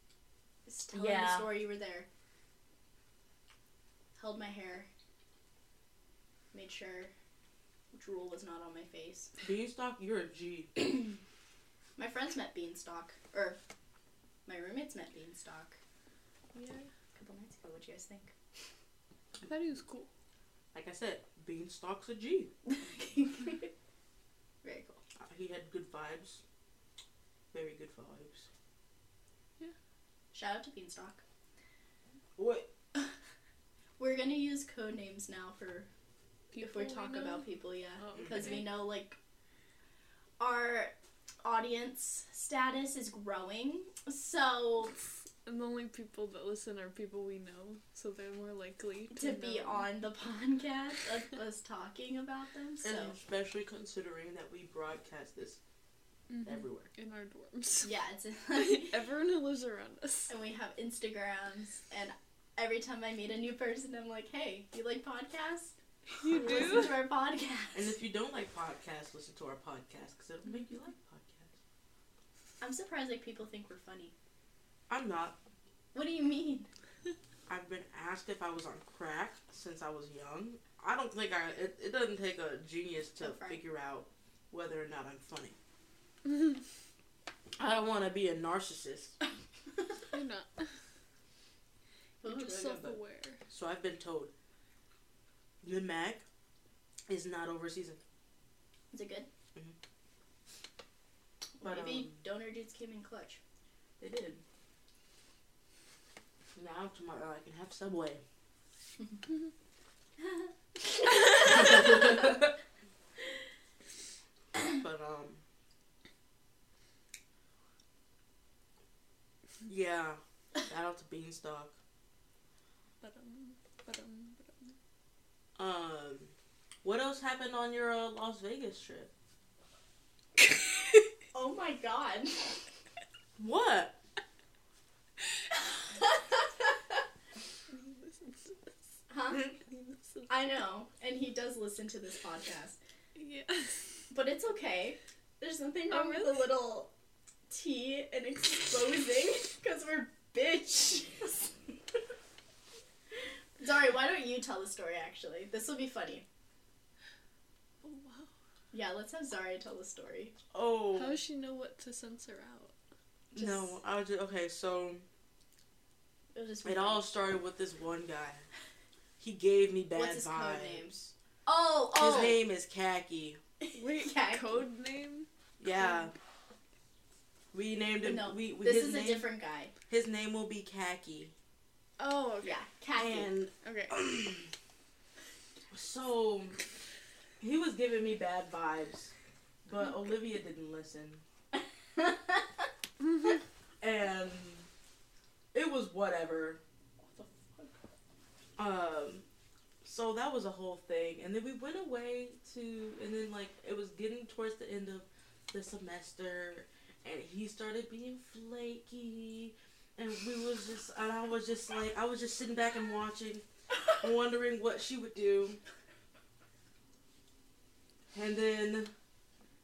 just telling Yeah. the story. You were there. Held my hair. Made sure drool was not on my face. Beanstalk, you're a G. My friends met Beanstalk. Or my roommates met Beanstalk Yeah. a couple nights ago. What do you guys I thought he was cool. Like I said, Beanstalk's a G. think? Very cool. Uh, He had good vibes. Very good vibes. Shout out to Beanstalk. What? We're gonna use code names now for if we People talk know. about people, yeah. Oh, because okay. we know like our audience status is growing. So And the only people that listen are people we know, so they're more likely to to, be know. on the podcast of us talking about them, so And especially considering that we broadcast this Mhm. everywhere. in our dorms. yeah, it's and Everyone who lives around us. we have Instagrams and every time I meet a new person, I'm like, hey, you like podcasts? You Listen do. to our And podcast. if you don't like podcasts, listen to our podcast because it'll make you like podcasts. I'm surprised like people think we're funny. I'm not. What do you mean? I've been asked if I was on crack since I was young. I don't think I. It, it doesn't take a genius to Oh, Frank. figure out whether or not I'm funny. I don't want to be a narcissist, You're not. Ooh, You're just there we go. self-aware. so I've been told the Mac is not over season. Is it good? Mhm. But, But, Maybe um, donor dudes came in clutch. They did. Now tomorrow I can have Subway. but um, yeah. Shout out to Beanstalk. Ba-dum, ba-dum, ba-dum. Um, what else happened on your uh, Las Vegas trip? oh my god. What? He listens to this. huh? He listens- I know, and he does listen to this podcast, Yeah. but it's okay. There's nothing Oh, wrong with really? a little tea and exposing because we're bitches. Sorry, why don't you tell the story? Actually, this will be funny. Oh wow. Yeah, let's have Zarya tell the story. Oh How does she know what to censor out? no! I was just, okay. So It'll just be it fun. all started with this one guy. He gave me bad What's his vibes. code name? Oh, oh. His name is Khaki. Wait, Yeah. code name? Yeah. We named him. No, we, we, this his is name, a different guy. His name will be Khaki. Oh, okay. Yeah, Khaki. And Okay. so he was giving me bad vibes, but Olivia didn't listen, Mhm. and it was whatever. Um, so that was a whole thing, and then we went away to, and then like it was getting towards the end of the semester, and he started being flaky, and we was just, and I was just like, I was just sitting back and watching, wondering what she would do, and then